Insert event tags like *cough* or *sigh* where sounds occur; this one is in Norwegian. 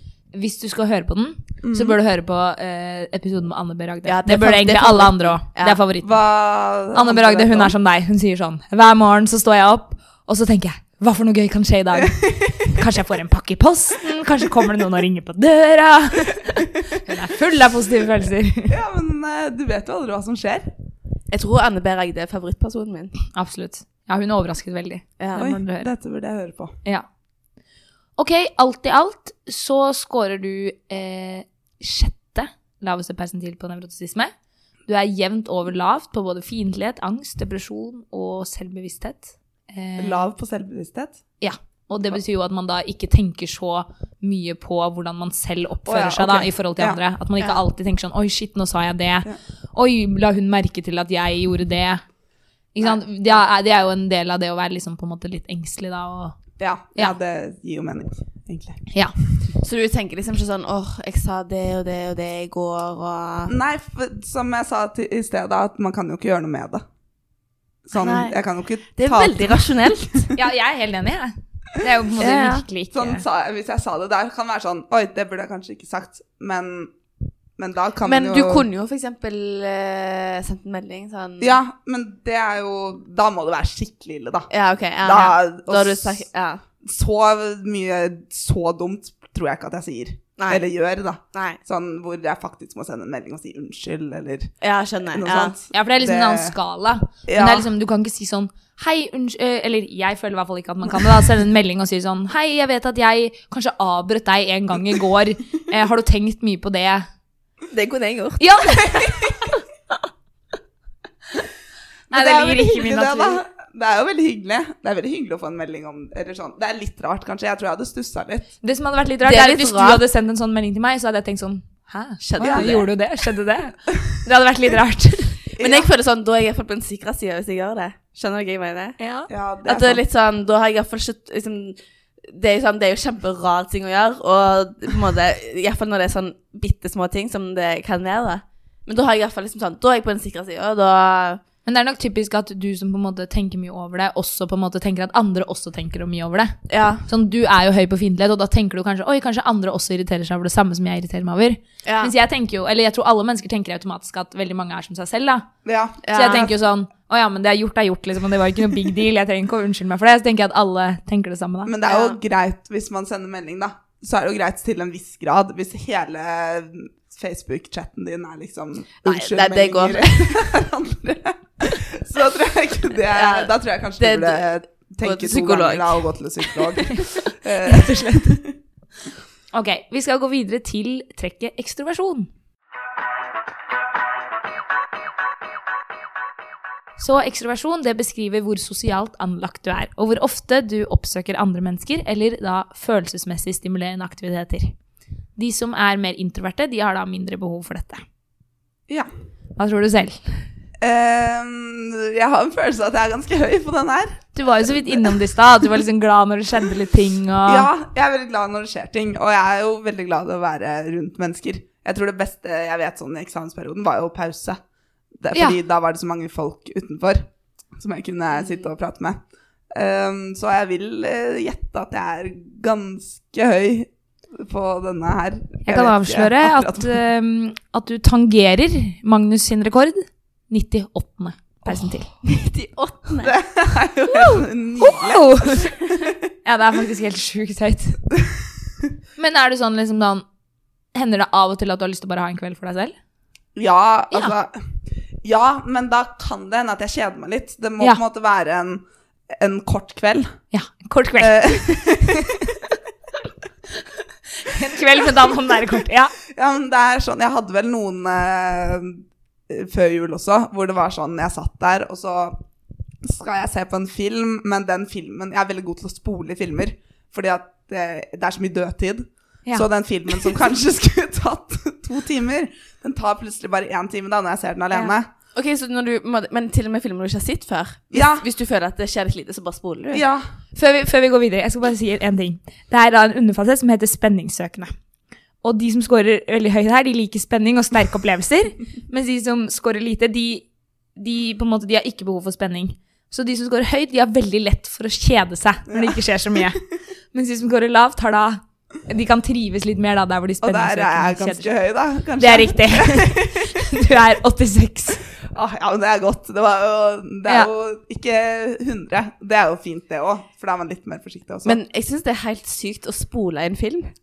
Hvis du skal høre på den, så bør du høre på eh, episoden med Anne B. Ragde. Mhm. Ja, det det, er burde fa- det egentlig er alle andre òg. Ja. Det er favoritten. Hva Anne B. Ragde hun er som deg. Hun sier sånn Hver morgen så står jeg opp, og så tenker jeg hva for noe gøy kan skje i dag? Kanskje jeg får en pakke i posten? Kanskje kommer det noen og ringer på døra? *laughs* Hun er full av positive *laughs* følelser. Ja, men eh, du vet jo aldri hva som skjer. Jeg tror Anne B. Ragde er favorittpersonen min. Absolutt. Ja, hun overrasket veldig. Ja. Det Oi, må du høre. dette burde jeg høre på. Ja. Ok, alt i alt så scorer du eh, sjette laveste persentil på nevrotisisme. Du er jevnt over lavt på både fiendtlighet, angst, depresjon og selvbevissthet. Eh, Lav på selvbevissthet. ja. Og det betyr jo at man da ikke tenker så mye på hvordan man selv oppfører Å ja, seg da, ok. i forhold til Ja. andre. At man ikke Ja. alltid tenker sånn Oi, shit, nå sa jeg det. Oi, la hun merke til at jeg gjorde det. Ikke sant? Det er, det er jo en del av det å være liksom på en måte litt engstelig da. Og, Ja, ja. Ja. det gir jo mening, egentlig. ja. Så du tenker liksom ikke sånn åh, jeg sa det og det og det i går, og Nei, for, som jeg sa til, i sted, da, at man kan jo ikke gjøre noe med det. Sånn, Nei. jeg kan jo ikke Det er ta veldig *laughs* rasjonelt. Ja, jeg er helt enig, jeg. Det er jo på en måte Ja, ja. virkelig ikke sånn, sa, Hvis jeg sa det der, kan det være sånn Oi, det burde jeg kanskje ikke sagt, men, men da kan Men man du jo kunne jo for eksempel eh, sendt en melding sånn Ja, men det er jo Da må det være skikkelig ille, da. Ja, ok. Ja, ja. Da- Da har du og s- sagt Ja. Så mye så dumt tror jeg ikke at jeg sier. Nei. Eller gjør, da. Nei. Sånn hvor jeg faktisk må sende en melding og si unnskyld, eller Ja, jeg skjønner. noe ja. sånt. Ja, for det er liksom Det- en annen skala. Ja. Men det er liksom, du kan ikke si sånn Hei, unnskyld eh, Eller jeg føler i hvert fall ikke at man kan det. da Sende en melding og si sånn Hei, jeg vet at jeg kanskje avbrøt deg en gang i går. Eh, har du tenkt mye på det? Det kunne jeg gjort. *laughs* Ja! Nei, Men det er ligger veldig ikke i min hyggelig det, natur. da. Det er jo veldig hyggelig. Det er veldig hyggelig å få en melding om eller sånn. Det er litt rart, kanskje. Jeg tror jeg hadde stussa litt. Det som hadde vært litt rart, Det er er, at litt hvis rart. du hadde sendt en sånn melding til meg, så hadde jeg tenkt sånn Hæ? Å Skjedde ja, det? Gjorde du det? Skjedde det? Det hadde vært litt rart. Men jeg føler sånn, da er jeg i hvert fall på den sikre sida hvis jeg gjør det. Skjønner du hva jeg mener? Ja. Ja, det er At det er sant. litt sånn, da har jeg i hvert fall ikke liksom, det, er jo sånn, det er jo kjemperar ting å gjøre, og på en måte, i hvert fall når det er sånn bitte små ting som det kan være. da. Men da har jeg i hvert fall liksom sånn, da er jeg på den sikre sida, og da Men det er nok typisk at du som på en måte tenker mye over det, også på en måte tenker at andre også tenker mye over det. Ja. *laughs* Sånn, Du er jo høy på fiendtlighet, og da tenker du kanskje oi, kanskje andre også irriterer seg over det samme som jeg irriterer meg over. Ja. Mens jeg tenker jo, eller jeg tror alle mennesker tenker automatisk at veldig mange er som seg selv. da. ja. Så jeg tenker jo sånn å ja, men det er gjort, det er gjort, liksom, og det var ikke noe big deal. jeg trenger ikke å unnskylde meg for det. Så tenker jeg at alle tenker det samme da. Men det er jo Ja. greit hvis man sender melding, da. Så er det jo greit til en viss grad. Hvis hele Facebook-chatten din er liksom Nei, nei, det går. går. *laughs* Så tror jeg ikke det Ja, Da tror jeg kanskje det- du burde gå tenke til to ganger psykolog. da, og gå til en *laughs* psykolog. Eh, Ok, Vi skal gå videre til trekket ekstroversjon. Så ekstroversjon det beskriver hvor sosialt anlagt du er, og hvor ofte du oppsøker andre mennesker eller da følelsesmessig stimulerende aktiviteter. De som er mer introverte, de har da mindre behov for dette. Ja. Hva tror du selv? Ehm, jeg har en følelse av at jeg er ganske høy på den her. Du var jo så vidt innom det i stad, at du var liksom glad når det skjedde litt ting. og... Ja, jeg er veldig glad når det skjer ting, og jeg er jo veldig glad i å være rundt mennesker. Jeg tror det beste jeg vet sånn i eksamensperioden var jo pause. Det, Ja. fordi da var det så mange folk utenfor som jeg kunne sitte og prate med. Ehm, så jeg vil eh, gjette at jeg er ganske høy på denne her. Jeg kan vet ikke avsløre at, akkurat. ehm, at du tangerer Magnus sin rekord 98. persentil. De åttende. Det er jo helt nydelig. *laughs* ja, det er faktisk helt sjukt høyt. Men er det sånn liksom da Hender det av og til at du har lyst til å bare ha en kveld for deg selv? Ja, altså Ja, men da kan det hende at jeg kjeder meg litt. Det må Ja. på en måte være en en kort kveld. Ja, en kort kveld. Eh, En kveld, men da må den være kort. Ja. ja, men det er sånn, jeg hadde vel noen eh, før jul også, hvor det var sånn, jeg satt der, og så skal jeg se på en film, men den filmen, jeg er veldig god til å spole i filmer, fordi at eh, det er så mye dødtid. Ja. Så den filmen som *laughs* kanskje skulle tatt to timer, den tar plutselig bare én time da, når jeg ser den alene. Ok, så når du, må- Men til og med filmer du ikke har sett før? Hvis, Ja. hvis du føler at det skjer litt lite, så bare spoler du? Ja, Før vi, før vi går videre, jeg skal bare si en ting. Det er da en underfase som heter spenningssøkende. Og de som scorer veldig høyt her, de liker spenning og sterke *laughs* opplevelser. Mens de som scorer lite, de, de, på en måte, de har ikke behov for spenning. Så de som scorer høyt, de har veldig lett for å kjede seg når det ikke skjer så mye. *laughs* Mens de som scorer lavt, har da De kan trives litt mer da, der hvor de og der er jeg spenningssøkende kjeder seg. ganske høy, da. Kanskje. Det er riktig. *laughs* Du er 86. Ah, ja, men det er godt. Det, var jo, det er Ja. jo ikke 100. Det er jo fint, det òg, for da er man litt mer forsiktig også. Men jeg syns det er helt sykt å spole en film.